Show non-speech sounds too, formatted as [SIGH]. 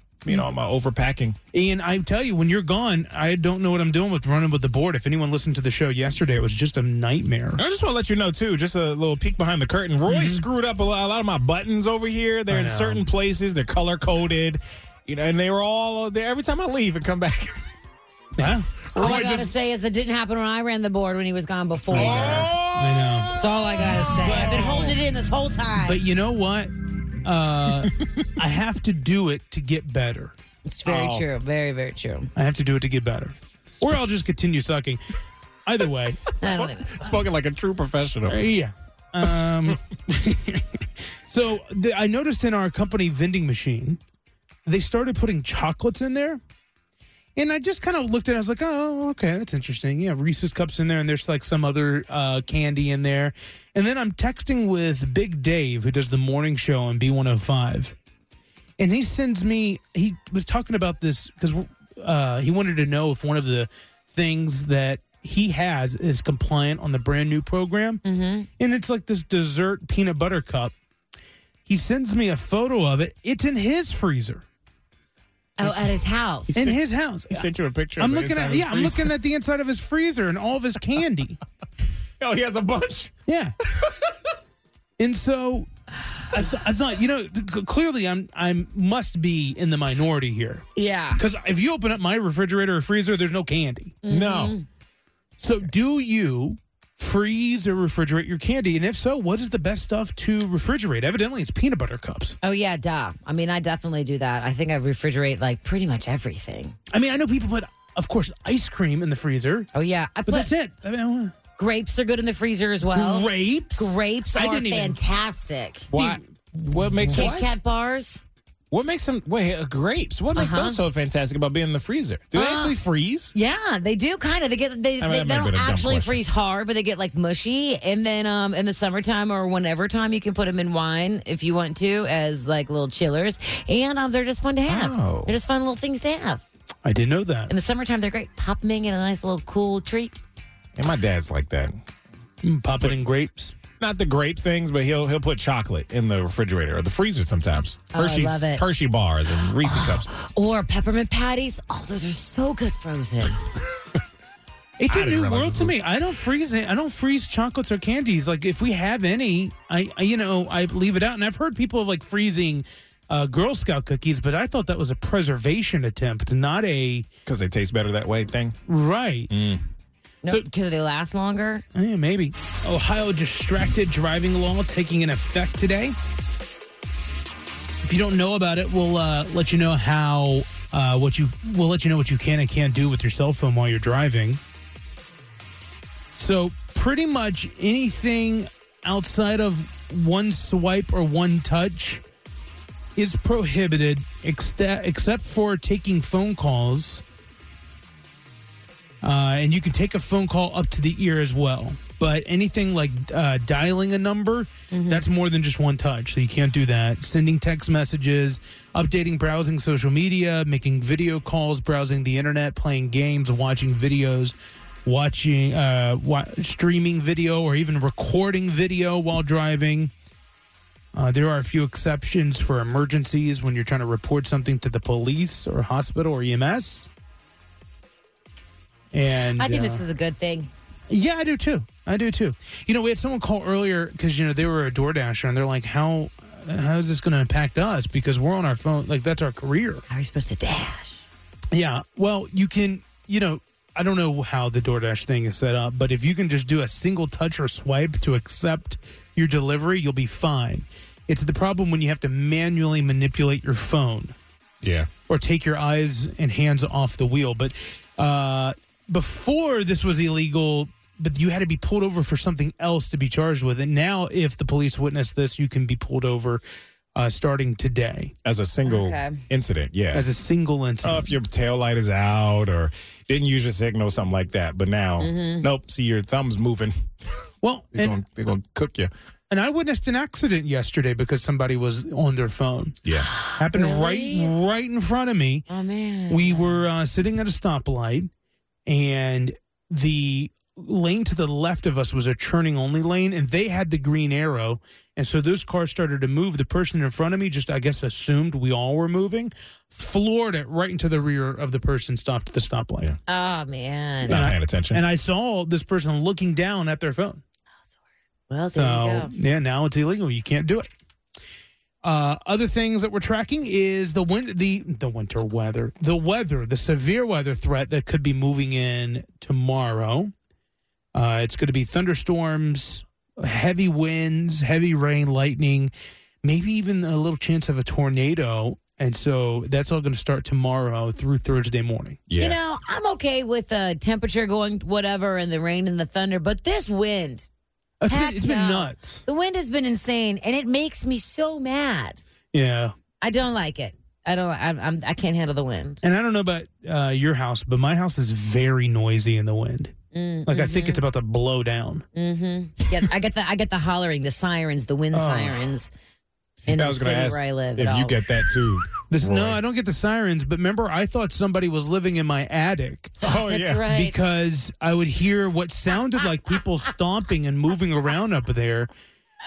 You know, my overpacking. Ian, I tell you, when you're gone, I don't know what I'm doing with running with the board. If anyone listened to the show yesterday, it was just a nightmare. I just want to let you know too, just a little peek behind the curtain. Roy screwed up a lot, a lot of my buttons over here. They're I in know. certain places. They're color coded, you know, and they were all there. Every time I leave and come back, [LAUGHS] Yeah, All Roy I gotta say is that didn't happen when I ran the board when he was gone before. That's I know. all I gotta say. I've been holding it in this whole time. But you know what? Uh, [LAUGHS] I have to do it to get better. it's very true. Very, very true. I have to do it to get better, or I'll just continue sucking. Either way. I don't think that's spoken like a true professional. Uh, Yeah. Um, so the, I noticed in our company vending machine, they started putting chocolates in there. And I just kind of looked at it. I was like, oh, okay, that's interesting. Yeah, Reese's cups in there, and there's like some other uh, candy in there. And then I'm texting with Big Dave, who does the morning show on B105. And he sends me, he was talking about this because uh, he wanted to know if one of the things that he has is compliant on the brand new program. Mm-hmm. And it's like this dessert peanut butter cup. He sends me a photo of it. It's in his freezer, Oh, at his house. in his house. He sent you a picture. I'm of the looking inside at of his yeah, I'm freezer. looking at the inside of his freezer and all of his candy. [LAUGHS] Oh, he has a bunch. [LAUGHS] yeah. And so I, th- I thought, you know, c- clearly I'm I must be in the minority here yeah. because if you open up my refrigerator or freezer, there's no candy. No, So do you freeze or refrigerate your candy? And if so, what is the best stuff to refrigerate? Evidently, it's peanut butter cups. Oh yeah, duh. I mean, I definitely do that. I think I refrigerate like pretty much everything. I mean, I know people put, of course, ice cream in the freezer, Oh yeah, I but put that's it. I mean, Oh. grapes are good in the freezer as well. grapes. Grapes I are didn't even- fantastic. Why? What makes Kit what? Kat bars. What makes them? Wait, uh, grapes. What makes Uh-huh. those so fantastic about being in the freezer? Do they Uh, actually freeze? Yeah, they do kind of. They get they, I mean, they, that they might be don't a dumb actually question. freeze hard, but they get like mushy. And then um in the summertime or whenever time you can put them in wine if you want to as like little chillers. And um, they're just fun to have. Oh. They're just fun little things to have. I didn't know that. In the summertime, they're great. Pop them in a nice little cool treat. And my dad's like that. Hmm, Mm, Pop it in grapes. Not the grape things, but he'll he'll put chocolate in the refrigerator or the freezer sometimes. Oh, I Hershey's love it. Hershey bars and Reese cups. Or peppermint patties. Oh, those are so good frozen. It's I a didn't new realize world this to was- me. I don't freeze it. I don't freeze chocolates or candies. Like if we have any, I, I you know I leave it out. And I've heard people like freezing uh, Girl Scout cookies, but I thought that was a preservation attempt, not a Because they taste better that way thing. right. No, So- because they last longer. Yeah, maybe. Ohio distracted driving law taking an effect today. If you don't know about it, we'll uh, let you know how uh, what you we'll let you know what you can and can't do with your cell phone while you're driving. So pretty much anything outside of one swipe or one touch is prohibited, except except for taking phone calls uh, and you can take a phone call up to the ear as well. But anything like uh, dialing a number, Mm-hmm. that's more than just one touch. So you can't do that. Sending text messages, updating, browsing social media, making video calls, browsing the internet, playing games, watching videos, watching, uh, wa- streaming video, or even recording video while driving. Uh, there are a few exceptions for emergencies when you're trying to report something to the police or hospital or E EMS. And I think uh, this is a good thing. yeah, I do too. I do too. You know, we had someone call earlier because you know they were a DoorDasher and they're like, "How how is this going to impact us? Because we're on our phone. Like that's our career." How are you supposed to dash? Yeah. Well, you can. You know, I don't know how the DoorDash thing is set up, but if you can just do a single touch or swipe to accept your delivery, you'll be fine. It's the problem when you have to manually manipulate your phone Yeah. or take your eyes and hands off the wheel. But uh, before this was illegal, but you had to be pulled over for something else to be charged with. And now, if the police witness this, you can be pulled over uh, starting today As a single Okay. incident. Yeah. as a single oh, incident. if your tail light is out or didn't use your signal, something like that. But now, Mm-hmm. nope. See your thumbs moving. well, They're and, gonna they're gonna cook you. and I witnessed an accident yesterday because somebody was on their phone. Yeah. Happened right, right in front of me. Oh man. We were uh, sitting at a stoplight, and the lane to the left of us was a turning only lane, and they had the green arrow. And so those cars started to move. The person in front of me just, I guess, assumed we all were moving, floored it right into the rear of the person stopped at the stoplight. Yeah. Oh man. Not I- paying attention. And I saw this person looking down at their phone. Well, there you So go. yeah, now it's illegal. You can't do it. Uh, other things that we're tracking is the win- the the winter weather, the weather, the severe weather threat that could be moving in tomorrow. Uh, it's going to be thunderstorms, heavy winds, heavy rain, lightning, maybe even a little chance of a tornado. And so that's all going to start tomorrow through Thursday morning. yeah. You know, I'm okay with the temperature going whatever and the rain and the thunder, but this wind, It's Heck been, it's been no. nuts. the wind has been insane, and it makes me so mad. Yeah. I don't like it. I don't. I'm. I'm I can't handle the wind. And I don't know about uh, your house, but my house is very noisy in the wind. Like I think it's about to blow down. Yeah, I get the. I get the hollering, the sirens, the wind sirens. In Oh. I the was gonna city ask where I live, if at you all. get that too. This, no, Roy. I don't get the sirens, but remember, I thought somebody was living in my attic [LAUGHS] Oh That's yeah. right. because I would hear what sounded like people stomping and moving around up there.